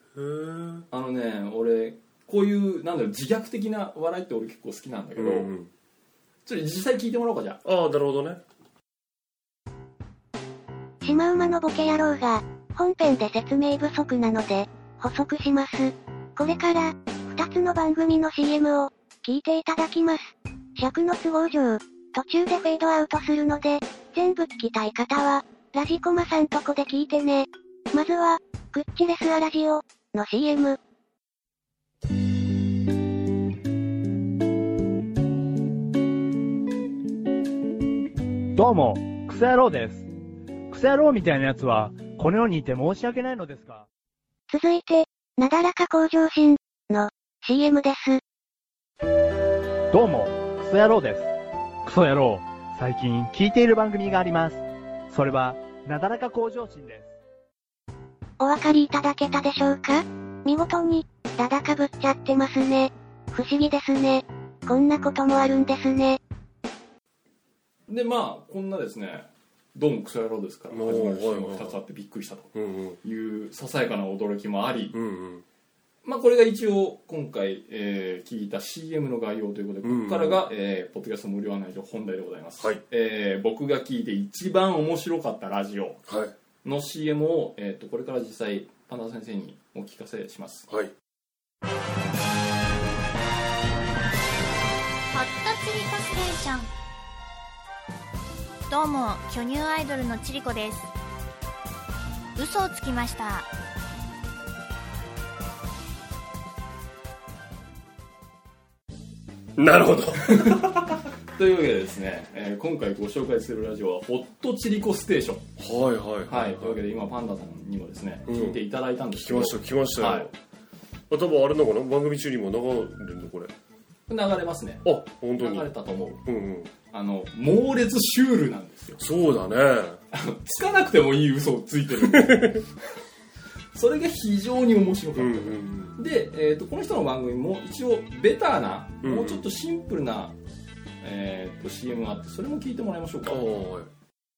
ーあのね俺こういうなんだろう自虐的な笑いって俺結構好きなんだけど、うんちょっと実際聞いてもらおうかじゃあああなるほどねシマウマのボケ野郎が、本編で説明不足なので、補足します。これから、二つの番組の CM を、聞いていただきます。尺の都合上、途中でフェードアウトするので、全部聞きたい方は、ラジコマさんとこで聞いてね。まずは、クッチレスアラジオ、の CM。どうも、クソ野郎です。クソ野郎みたいなやつは、この世にいて申し訳ないのですが。続いて、なだらか向上心、の CM です。どうも、クソ野郎です。クソ野郎、最近聞いている番組があります。それは、なだらか向上心です。お分かりいただけたでしょうか見事に、だだかぶっちゃってますね。不思議ですね。こんなこともあるんですね。でまあこんなですね「どうもクソ野郎です」から始まる CM が2つあってびっくりしたとうんうんいうささやかな驚きもあり、うんうんまあ、これが一応今回、えー聞いた CM の概要ということでうんここからが、えーポッドキャスト無料案内所本題でございます、はいえー僕が聞いて一番面白かったラジオはいの CM を、えー、とこれから実際パンダ先生にお聞かせしますはいホットチリコステーションどうも巨乳アイドルのチリコです嘘をつきましたなるほどというわけでですね、えー今回ご紹介するラジオは「ホットチリコステーションはいはい」はい、というわけで今パンダさんにもですね、うん聞いていただいたんです聞けきどました聞きましたよ、はいあ多分あれなのかな番組中にも流れるのこれあ流れますね本当流にれたと思ううんうんあの猛烈シュールなんですよそうだねつかなくてもいい嘘をついてる それが非常に面白かうっんた、うんで、えー、とこの人の番組も一応ベターな、うんもうちょっとシンプルな、えー、と CM があってそれも聞いてもらいましょうあかあはい